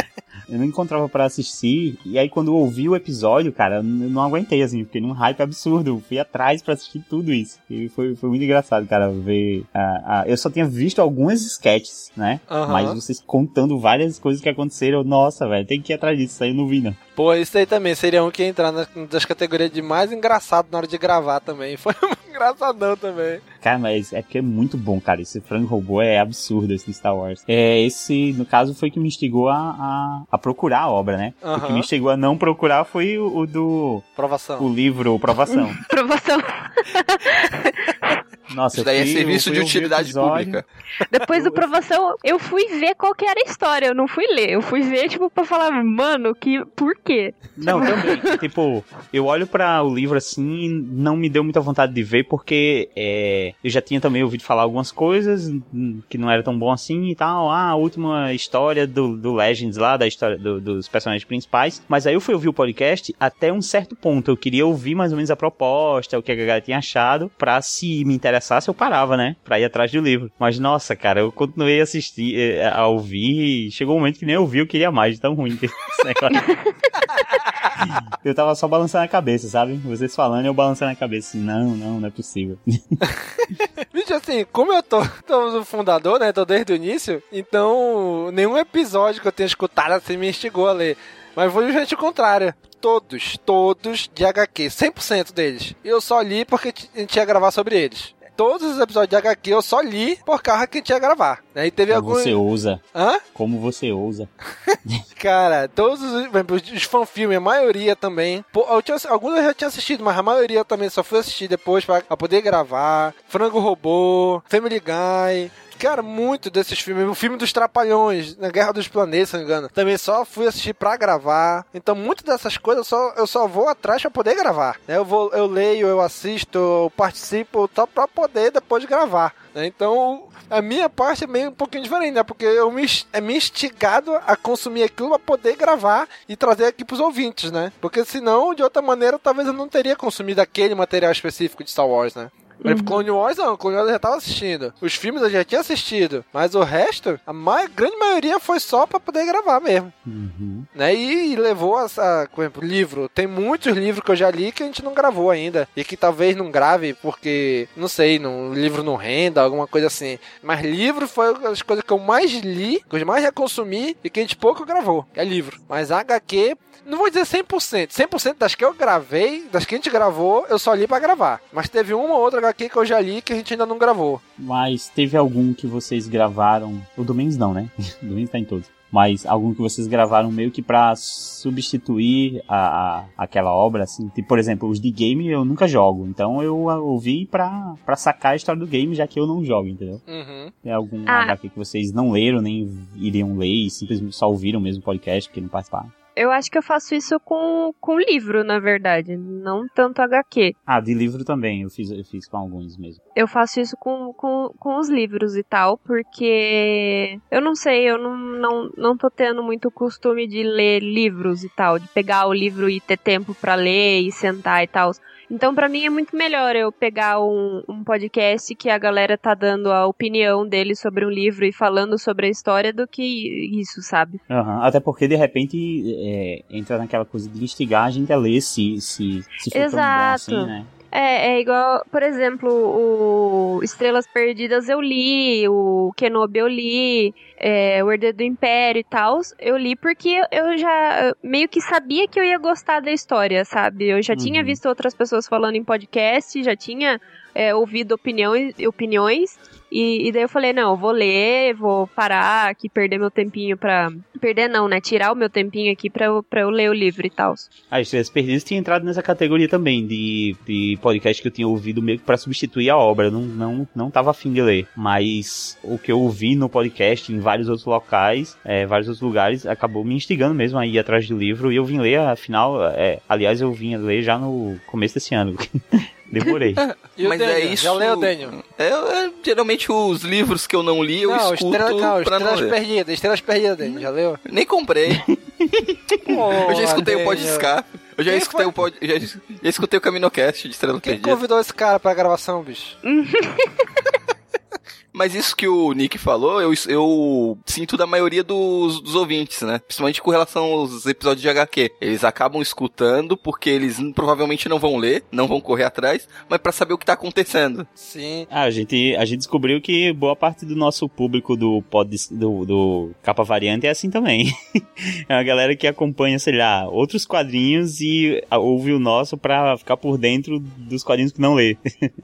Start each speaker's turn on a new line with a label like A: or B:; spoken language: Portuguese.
A: Eu não encontrava pra assistir, e aí quando eu ouvi o episódio, cara, eu não aguentei, assim, fiquei num hype absurdo, fui atrás pra assistir tudo isso. E foi, foi muito engraçado, cara, ver. ah, ah, eu só tinha visto algumas sketches, né?
B: Aham.
A: Mas vocês contando várias coisas que aconteceram, nossa, velho, tem que ir atrás disso, isso aí eu não vi, não.
B: Pô, isso aí também seria um que ia entrar nas, das categorias de mais engraçado na hora de gravar também. Foi um engraçadão também.
A: Cara, mas é porque é muito bom, cara. Esse frango robô é absurdo, esse de Star Wars. É, esse, no caso, foi que me instigou a, a, a procurar a obra, né? O que me instigou a não procurar foi o, o do.
B: Provação.
A: O livro Provação.
C: Provação.
A: Nossa,
D: Isso daí é
A: fui-
D: serviço
A: eu
D: de utilidade pública.
C: Depois do provação, eu fui ver qual que era a história. Eu não fui ler. Eu fui ver, tipo, pra falar, mano, que por quê?
A: Não, também. tipo, eu olho pra o livro assim e não me deu muita vontade de ver, porque é, eu já tinha também ouvido falar algumas coisas que não era tão bom assim e tal. Ah, a última história do, do Legends lá, da história do- dos personagens principais. Mas aí eu fui ouvir o podcast até um certo ponto. Eu queria ouvir mais ou menos a proposta, o que a galera tinha achado, pra se me interessasse, eu parava, né? Pra ir atrás do livro. Mas nossa, cara, eu continuei a assistir, eh, a ouvir, e chegou um momento que nem eu ouvi, eu queria mais, tão ruim que. Eu tava só balançando a cabeça, sabe? Vocês falando eu balançando a cabeça. Assim, não, não, não é possível.
B: Bicho, assim, como eu tô, tô no fundador, né? Tô desde o início, então nenhum episódio que eu tenha escutado assim me instigou a ler. Mas foi justamente o contrário. Todos, todos de HQ, 100% deles. Eu só li porque a gente ia gravar sobre eles. Todos os episódios de HQ eu só li por causa que a gente ia gravar. Né? E teve
A: Como
B: alguns.
A: você ousa.
B: Hã?
A: Como você ousa.
B: Cara, todos os, os fanfilmes, a maioria também. Eu tinha, alguns eu já tinha assistido, mas a maioria eu também só fui assistir depois pra, pra poder gravar. Frango Robô, Family Guy. Cara, muito desses filmes. O filme dos Trapalhões, na Guerra dos Planetas, se não me engano. Também só fui assistir pra gravar. Então, muitas dessas coisas eu só, eu só vou atrás pra poder gravar. né? Eu, vou, eu leio, eu assisto, eu participo só pra poder depois gravar. né? Então, a minha parte é meio um pouquinho diferente, né? Porque eu me, é me instigado a consumir aquilo pra poder gravar e trazer aqui pros ouvintes, né? Porque senão, de outra maneira, talvez eu não teria consumido aquele material específico de Star Wars, né? Por exemplo, Clone Wars não, Clone Wars eu já tava assistindo. Os filmes eu já tinha assistido. Mas o resto, a ma grande maioria foi só pra poder gravar mesmo. Né? E levou essa. Por exemplo, livro. Tem muitos livros que eu já li que a gente não gravou ainda. E que talvez não grave porque, não sei, não, o livro não renda, alguma coisa assim. Mas livro foi as coisas que eu mais li, que eu mais já consumi e que a gente pouco gravou. É livro. Mas HQ. Não vou dizer 100%. 100% das que eu gravei, das que a gente gravou, eu só li pra gravar. Mas teve uma ou outra HQ que eu já li que a gente ainda não gravou.
A: Mas teve algum que vocês gravaram. O Domingos não, né? O Domingos tá em todos. Mas algum que vocês gravaram meio que pra substituir a, a- aquela obra, assim. Tipo, por exemplo, os de game eu nunca jogo. Então eu ouvi pra, pra sacar a história do game, já que eu não jogo, entendeu?
B: Uhum.
A: Tem algum
C: Ah.
A: HQ que vocês não leram, nem iriam ler e simplesmente só ouviram mesmo o podcast, porque não participaram?
C: Eu acho que eu faço isso com, com livro, na verdade. Não tanto HQ.
A: Ah, de livro também, eu fiz, eu fiz com alguns mesmo.
C: Eu faço isso com, com, com os livros e tal, porque eu não sei, eu não, não, não tô tendo muito costume de ler livros e tal, de pegar o livro e ter tempo pra ler e sentar e tal. Então, para mim é muito melhor eu pegar um, um, podcast que a galera tá dando a opinião dele sobre um livro e falando sobre a história do que isso, sabe?
A: Uhum. Até porque, de repente, é, entra naquela coisa de instigar a gente a ler se, se, se for
C: Exato. tão bom assim, né? É, é igual, por exemplo, o Estrelas Perdidas eu li, o Kenobi eu li, é, o Herdeiro do Império e tal, eu li porque eu já meio que sabia que eu ia gostar da história, sabe? Eu já uhum. tinha visto outras pessoas falando em podcast, já tinha é, ouvido opiniões, opiniões e, e, daí eu falei, não, vou ler, vou parar aqui, perder meu tempinho pra. Perder não, né? Tirar o meu tempinho aqui pra eu, pra eu ler o livro e tal.
A: Ah, Estrelas Perdidas tinha entrado nessa categoria também, de, de podcast que eu tinha ouvido meio que pra substituir a obra. Não, não, não tava afim de ler. Mas o que eu ouvi no podcast, em vários outros locais, é, vários outros lugares, acabou me instigando mesmo a ir atrás do livro. E eu vim ler, afinal, é, aliás, eu vim ler já no começo desse ano. Demorei.
B: Mas Daniel? é isso. Já leu, Daniel?
D: É, é, geralmente os livros que eu não li, eu não, escuto estrela, não, pra
B: Estrelas
D: não
B: Perdidas, Estrelas Perdidas, Daniel. Já leu?
D: Nem comprei. eu já escutei Daniel. o Pod Eu já escutei, o pod, já, já escutei o Caminocast de Estrela
B: Quem
D: Perdida.
B: Quem convidou esse cara pra gravação, bicho?
D: Mas isso que o Nick falou, eu, eu sinto da maioria dos, dos ouvintes, né? Principalmente com relação aos episódios de HQ. Eles acabam escutando porque eles provavelmente não vão ler, não vão correr atrás, mas para saber o que tá acontecendo.
B: Sim.
A: Ah, a gente, a gente descobriu que boa parte do nosso público do pod, do, do Capa Variante é assim também. é uma galera que acompanha, sei lá, outros quadrinhos e ouve o nosso pra ficar por dentro dos quadrinhos que não lê.